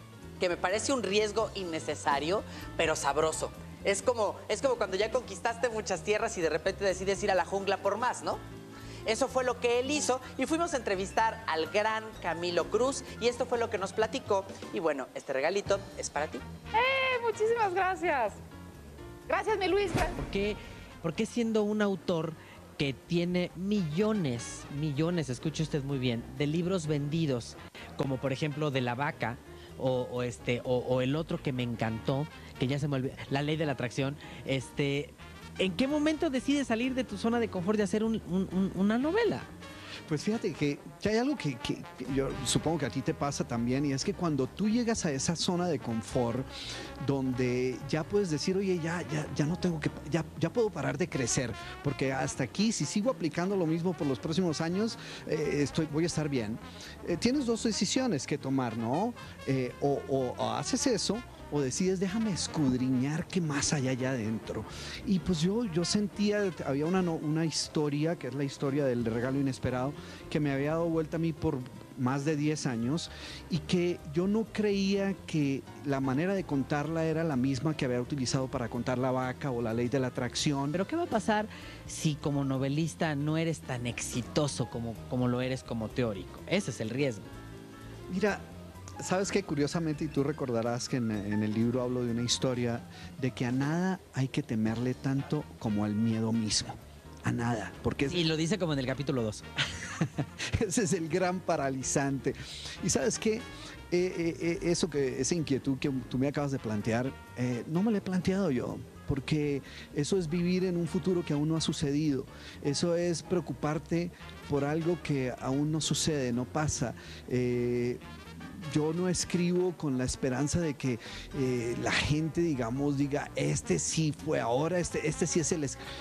que me parece un riesgo innecesario, pero sabroso. Es como, es como cuando ya conquistaste muchas tierras y de repente decides ir a la jungla por más, ¿no? Eso fue lo que él hizo y fuimos a entrevistar al gran Camilo Cruz y esto fue lo que nos platicó. Y bueno, este regalito es para ti. ¡Eh! Muchísimas gracias. Gracias, mi Luis. ¿Por qué, por qué siendo un autor que tiene millones, millones, escuche usted muy bien, de libros vendidos, como por ejemplo de la vaca, o, este, o, el otro que me encantó, que ya se me olvidó, la ley de la atracción, este, ¿en qué momento decides salir de tu zona de confort de hacer un- una novela? Pues fíjate que, hay algo que, yo supongo que a ti te pasa también, y es que cuando tú llegas a esa zona de confort, donde ya puedes decir, oye, ya, ya, ya no tengo que, ya, ya puedo parar de crecer, porque hasta aquí, si sigo aplicando lo mismo por los próximos años, eh, estoy, voy a estar bien. Eh, tienes dos decisiones que tomar, ¿no? Eh, o- o haces eso, o decides, déjame escudriñar qué más hay allá adentro. Y pues yo, yo sentía, había una, una historia, que es la historia del regalo inesperado, que me había dado vuelta a mí por más de 10 años y que yo no creía que la manera de contarla era la misma que había utilizado para contar la vaca o la ley de la atracción. Pero ¿qué va a pasar si como novelista no eres tan exitoso como, como lo eres como teórico? Ese es el riesgo. Mira, sabes que curiosamente, y tú recordarás que en, en el libro hablo de una historia de que a nada hay que temerle tanto como al miedo mismo. A nada, porque es- Y lo dice como en el capítulo 2. ese es el gran paralizante. Y sabes qué, Eh, eh, eh, eso que, esa inquietud que tú me acabas de plantear, eh, no me la he planteado yo. Porque eso es vivir en un futuro que aún no ha sucedido. Eso es preocuparte por algo que aún no sucede, no pasa. Yo no escribo con la esperanza de que eh, la gente, digamos, diga, este sí fue ahora, este, este sí es el... es-".